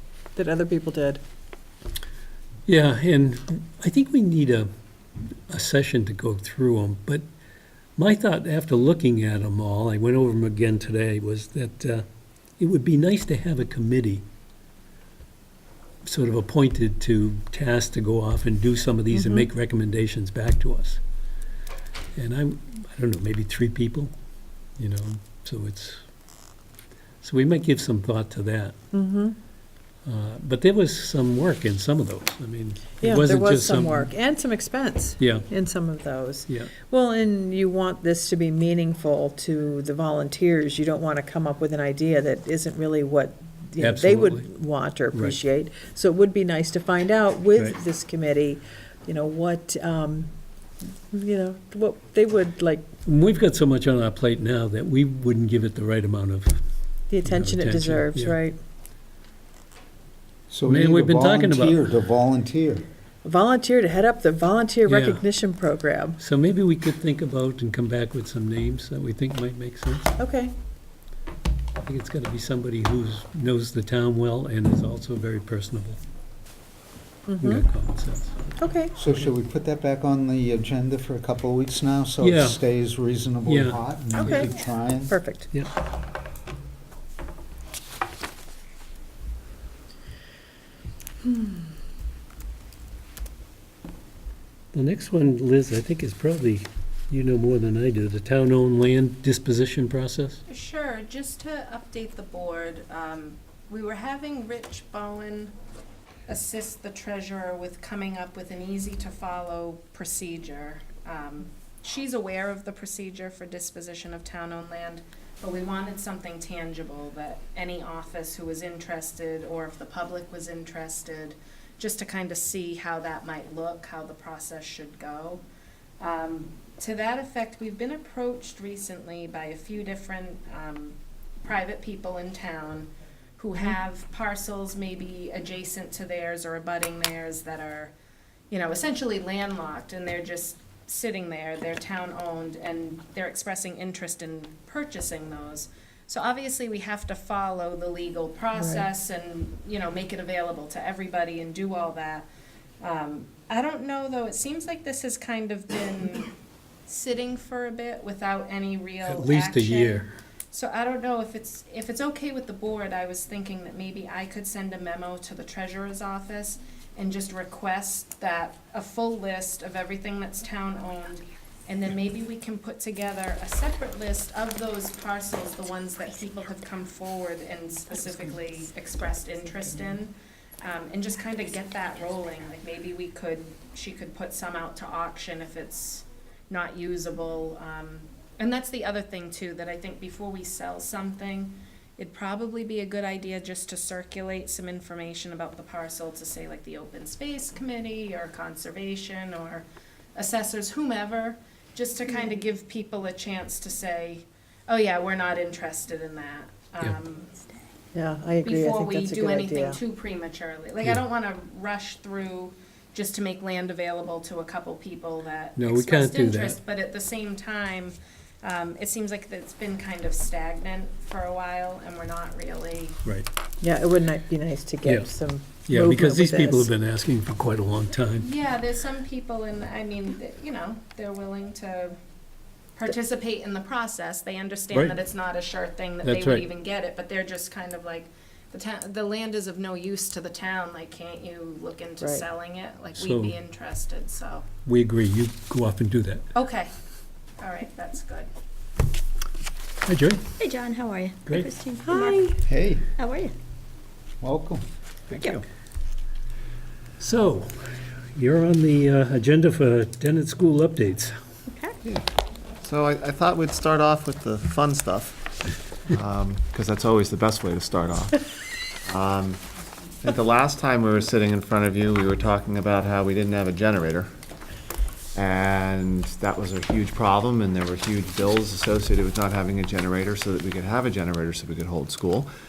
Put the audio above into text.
that other people did. yeah, and I think we need a, a session to go through them, but my thought after looking at them all, I went over them again today, was that uh, it would be nice to have a committee sort of appointed to task to go off and do some of these and Mhm. make recommendations back to us. And I'm, I don't know, maybe three people, you know, so it's, so we might give some thought to that. Mm-hmm. Uh, But there was some work in some of those. I mean, Yeah, it there wasn't just some... was some work and some expense Yeah, in some of those. yeah, Well, and you want this to be meaningful to the volunteers. You don't want to come up with an idea that isn't really what you know, they would Absolutely. want or appreciate. So it would be nice to find out with Right. this committee, you know, what, um, you know, what they would like, And we've got so much on our plate now that we wouldn't give it the right amount of, the attention it attention, deserves, yeah. right? So we Man, need we've a been talking about- volunteer to volunteer. Volunteer to head up the volunteer Yeah. recognition program. so maybe we could think about and come back with some names that we think might make sense. Okay, I think it's got to be somebody who's, knows the town well and is also very personable. mhm, Got common sense. okay. So should we put that back on the agenda for a couple of weeks now, so Yeah. it stays reasonably Yeah. hot? and we Okay. keep trying? Perfect. Yeah. The next one, Liz, I think is probably, you know more than I do, the town-owned land disposition process? Sure, just to update the board, um, we were having Rich Bowen assist the treasurer with coming up with an easy-to-follow procedure. Um, She's aware of the procedure for disposition of town-owned land, but we wanted something tangible that any office who was interested, or if the public was interested, just to kind of see how that might look, how the process should go. Um, to that effect, we've been approached recently by a few different um, private people in town who have parcels maybe adjacent to theirs or abutting theirs that are, you know, essentially landlocked and they're just sitting there, they're town owned, and they're expressing interest in purchasing those. So obviously, we have to follow the legal process and, you know, make it available to everybody and do all that. Um, I don't know, though, it seems like this has kind of been sitting for a bit without any Oh, real At least a action. year. So I don't know if it's, if it's okay with the board, I was thinking that maybe I could send a memo to the treasurer's office and just request that, a full list of everything that's town-owned, and then maybe we can put together a separate list of those parcels, the ones that people have come forward and specifically expressed interest in, um, and just kind of get that rolling, like maybe we could, she could put some out to auction if it's not usable, um, and that's the other thing too, that I think before we sell something, it'd probably be a good idea just to circulate some information about the parcel to say like the open space committee or conservation or assessors, whomever, just to kind of give people a chance to say, oh yeah, we're not interested in that. Yeah. Um, Yeah, I agree. I before think we that's a do good anything idea. too prematurely. Like, Yeah. I don't wanna rush through just to make land available to a couple people that No, we can't expressed do that. interest, but at the same time, um, it seems like it's been kind of stagnant for a while, and we're not really, Right. Yeah, it would not be nice to Yeah. get some Yeah, because movement these with people have this. been asking for quite a long time. yeah, there's some people in, I mean, that, you know, they're willing to participate in the process, they Right. understand that it's not a sure thing that they That's would right. even get it, but they're just kind of like, the town, the land is of no use to the town, like, can't you look into Right. selling it? Like, So- we'd be interested, so, We agree, you go off and do that. okay, all right, that's good. Hi, Jerry. Hey, John, how are you? Great. Christine. Hey, Mark. Hi. Hey, How are you? welcome. Thank you. So, you're on the uh, agenda for tenant school updates. Okay. So I, I thought we'd start off with the fun stuff, because that's always the best way to start off. Um, I think the last time we were sitting in front of you, we were talking about how we didn't have a generator. And that was a huge problem, and there were huge bills associated with not having a generator so that we could have a generator so we could hold school.